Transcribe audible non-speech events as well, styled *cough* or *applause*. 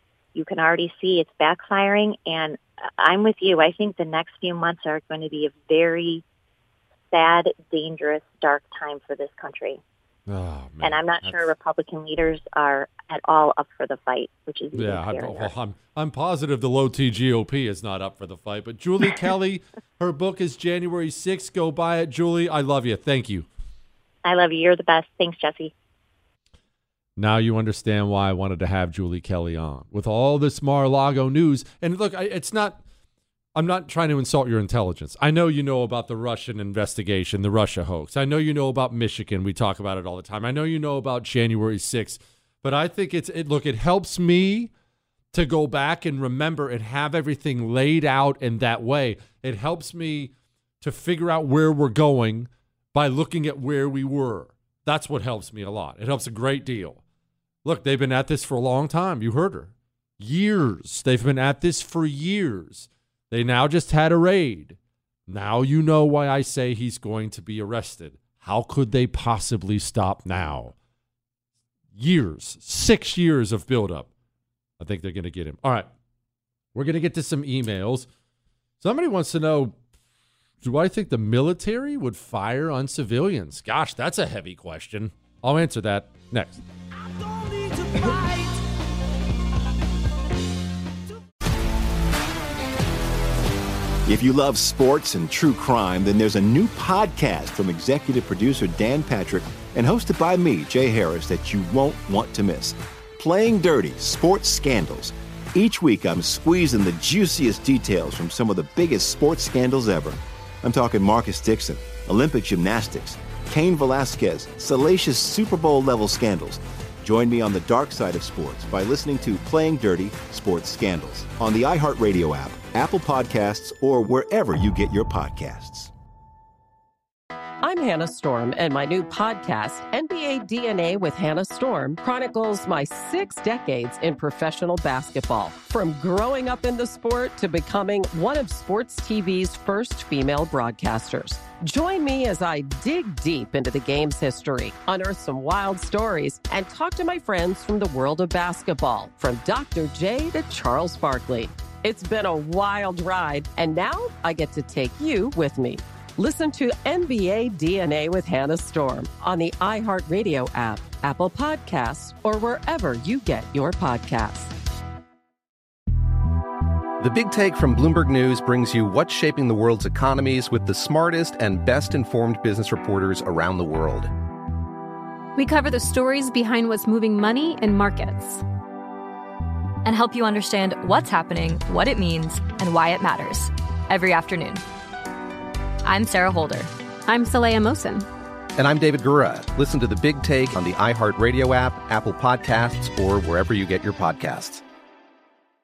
you can already see it's backfiring. And I'm with you. I think the next few months are going to be a very sad, dangerous, dark time for this country. Oh, and I'm not sure Republican leaders are at all up for the fight, which is Yeah, I'm, well, I'm I'm positive the low T GOP is not up for the fight. But Julie *laughs* Kelly, her book is January 6th. Go buy it, Julie. I love you. Thank you. I love you. You're the best. Thanks, Jesse. Now you understand why I wanted to have Julie Kelly on with all this Mar-a-Lago news. And look, I, it's not. I'm not trying to insult your intelligence. I know you know about the Russian investigation, the Russia hoax. I know you know about Michigan. We talk about it all the time. I know you know about January 6th. But I think it's it. Look, it helps me to go back and remember and have everything laid out in that way. It helps me to figure out where we're going by looking at where we were. That's what helps me a lot. It helps a great deal. Look, they've been at this for a long time. You heard her. Years. They've been at this for years. They now just had a raid. Now you know why I say he's going to be arrested. How could they possibly stop now? Years, six years of buildup. I think they're going to get him. All right. We're going to get to some emails. Somebody wants to know Do I think the military would fire on civilians? Gosh, that's a heavy question. I'll answer that next. If you love sports and true crime, then there's a new podcast from executive producer Dan Patrick and hosted by me, Jay Harris, that you won't want to miss. Playing Dirty Sports Scandals. Each week, I'm squeezing the juiciest details from some of the biggest sports scandals ever. I'm talking Marcus Dixon, Olympic gymnastics, Cain Velasquez, salacious Super Bowl level scandals. Join me on the dark side of sports by listening to Playing Dirty Sports Scandals on the iHeartRadio app, Apple Podcasts, or wherever you get your podcasts. I'm Hannah Storm, and my new podcast, NBA DNA with Hannah Storm, chronicles my six decades in professional basketball. From growing up in the sport to becoming one of sports TV's first female broadcasters. Join me as I dig deep into the game's history, unearth some wild stories, and talk to my friends from the world of basketball, from Dr. J to Charles Barkley. It's been a wild ride, and now I get to take you with me. Listen to NBA DNA with Hannah Storm on the iHeartRadio app, Apple Podcasts, or wherever you get your podcasts. The Big Take from Bloomberg News brings you what's shaping the world's economies with the smartest and best informed business reporters around the world. We cover the stories behind what's moving money and markets and help you understand what's happening, what it means, and why it matters every afternoon. I'm Sarah Holder. I'm Saleha Mohsin. And I'm David Gura. Listen to the big take on the iHeartRadio app, Apple Podcasts, or wherever you get your podcasts.